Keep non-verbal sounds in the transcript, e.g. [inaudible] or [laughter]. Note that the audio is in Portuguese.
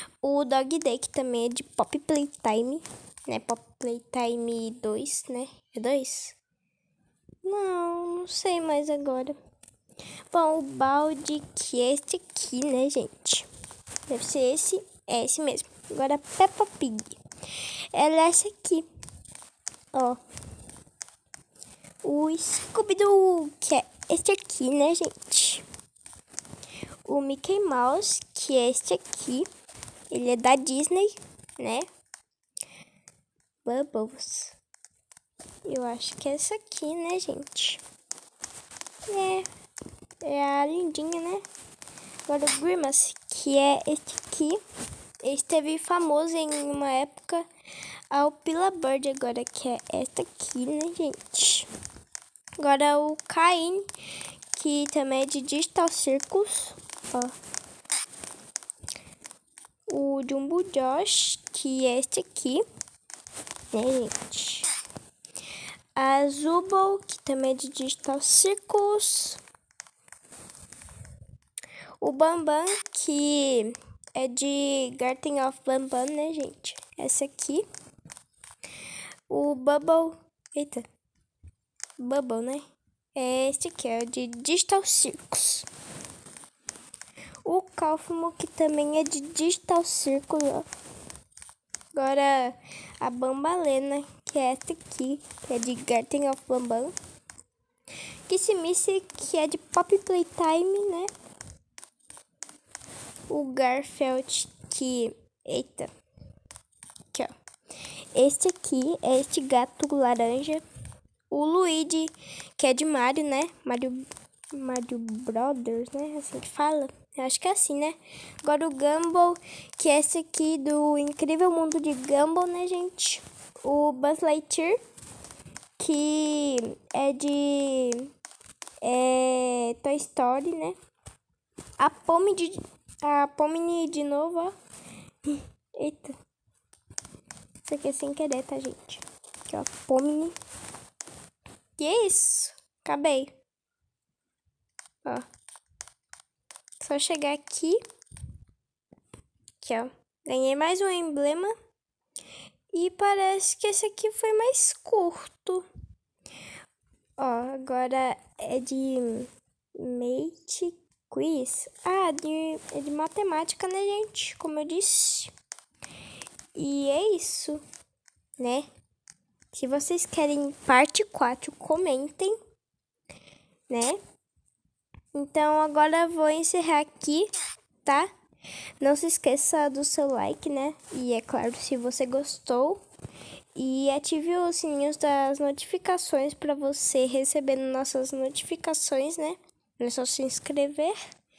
O Dog Day, que também é de Pop Playtime, né, Pop Playtime 2, né, é 2? Não, não sei mais agora. Bom, o balde, que é esse aqui, né, gente? Deve ser esse, é esse mesmo. Agora, Peppa Pig. Ela é essa aqui, ó o Scooby-Doo, que é este aqui, né, gente? O Mickey Mouse, que é este aqui. Ele é da Disney, né? Bubbles. Eu acho que é essa aqui, né, gente? É, é a lindinha, né? Agora o Grimace, que é este aqui. Ele esteve famoso em uma época ao Pila Bird agora, que é esta aqui, né, gente? Agora o Caim, que também é de Digital Circus. Ó. O Jumbo Josh, que é este aqui. né, gente? A Zubol, que também é de Digital Circus. O Bambam, que é de Garden of Bambam, né, gente? Essa aqui. O Bubble. Eita. Bubble, né? É esse aqui, é de Digital Circus. O Cálfumo, que também é de Digital Circus, ó. Agora, a Bambalena, que é essa aqui, que é de Garden of Bambam. Kissimiss, que é de Pop Playtime, né? o Garfield que. Eita. Aqui, ó. Este aqui é este gato laranja. O Luigi, que é de Mario, né? Mario, Mario Brothers, né? Assim que fala. Eu acho que é assim, né? Agora o Gumball, que é esse aqui do Incrível Mundo de Gumball, né, gente? O Buzz Lightyear, que é de é, Toy Story, né? A Pome de a Pomni de novo, ó. [laughs] Eita. Isso aqui é sem querer, tá, gente? Aqui, ó. Pomni. Que isso? Acabei. Ó. Só chegar aqui. Aqui, ó. Ganhei mais um emblema. E parece que esse aqui foi mais curto. Ó, agora é de Mate quiz? Ah, de, é de matemática, né, gente? Como eu disse. E é isso, né? Se vocês querem parte 4, comentem, né? Então, agora eu vou encerrar aqui, tá? Não se esqueça do seu like, né? E é claro, se você gostou. E ative os sininhos das notificações para você receber nossas notificações, né? É só se inscrever.